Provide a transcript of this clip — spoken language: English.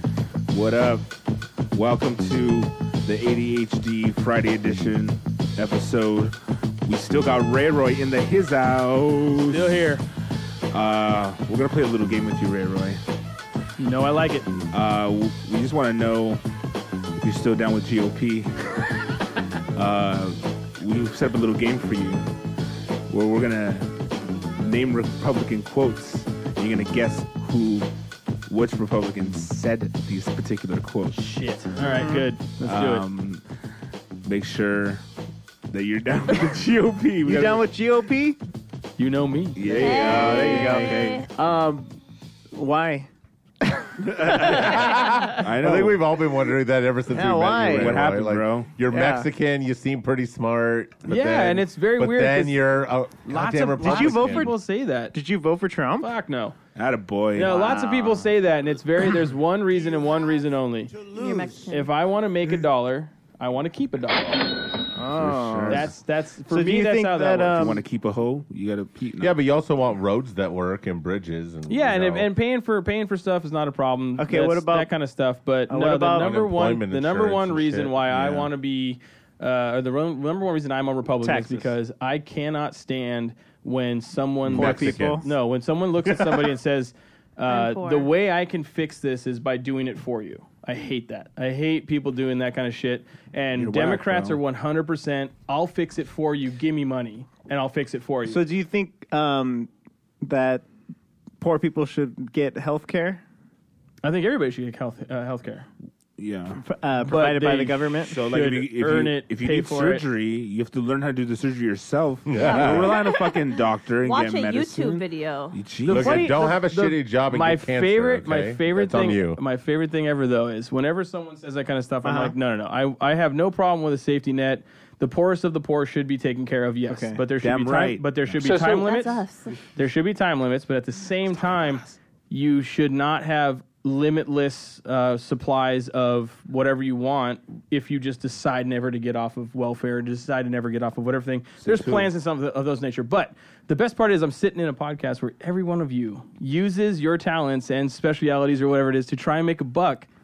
What up? Welcome to the ADHD Friday edition episode. We still got Ray Roy in the his house. Still here. Uh, we're gonna play a little game with you, Ray Roy. You know I like it. Uh, w- we just want to know if you're still down with GOP. uh, we set up a little game for you where we're gonna name Republican quotes. And you're gonna guess who, which Republican said these particular quotes. Shit. All Mm-hmm. right, good. Let's do Um, make sure that you're down with the GOP. We gotta- You down with GOP? it. You know me. Yeah, yeah, there you go. Okay. Um, why? I know. I think we've all been wondering that ever since Yeah, we why? met you. Ray What Roy. happened, Like, bro? You're Yeah. Mexican. You seem pretty smart. But Yeah, then, and it's very but weird Then 'cause you're a Lots goddamn of, lots Did you of vote for- people say that. Did you vote for Trump? Fuck no. Atta boy. No, lots of people say that, and it's very. There's one reason and one reason only. You're Mexican. If I want to make a dollar, I want to keep a dollar. sure. That's that's for So do me. you That's think how that, that, works. um, you want to keep a hoe? You gotta pee. no. Yeah, but you also want roads that work and bridges and yeah, you and, if, know. and paying for paying for stuff is not a problem. Okay, That's- what about- that kind of stuff? But Uh, no, what about- the number one, Unemployment the number insurance one and reason shit, why I yeah. want to be, uh, or the ro- number one reason I'm a Republican Taxes. is because I cannot stand when someone Poor looks, people? No, when someone looks at somebody and says, uh, I'm poor. "The way I can fix this is by doing it for you." I hate that. I hate people doing that kind of shit. And whack, Democrats bro. are 100. percent I'll fix it for you. Give me money, and I'll fix it for you. So do you think um, that poor people should get health care I think everybody should get health uh, health care. yeah. uh, provided by they the government? should- So like if you, Should if earn you, it, if you pay need for it. surgery, you have to learn how to do the surgery yourself. Yeah. Don't rely on a fucking doctor and Watch get a YouTube medicine. video. YouTube Look, funny- I don't the- have a the- shitty job and my get cancer, favorite okay? my favorite That's thing On you. my favorite thing ever though is whenever someone says that kind of stuff i'm Uh-huh. like no no no I, I have no problem with a safety net the poorest of the poor should be taken care of yes Okay. but there should Damn be time right. but there should be So- so- time limits That's us. there should be time limits but at the same time you should not have limitless uh, supplies of whatever you want if you just decide never to get off of welfare decide to never get off of whatever thing there's true. plans and some of, the, of those nature but the best part is i'm sitting in a podcast where every one of you uses your talents and specialities or whatever it is to try and make a buck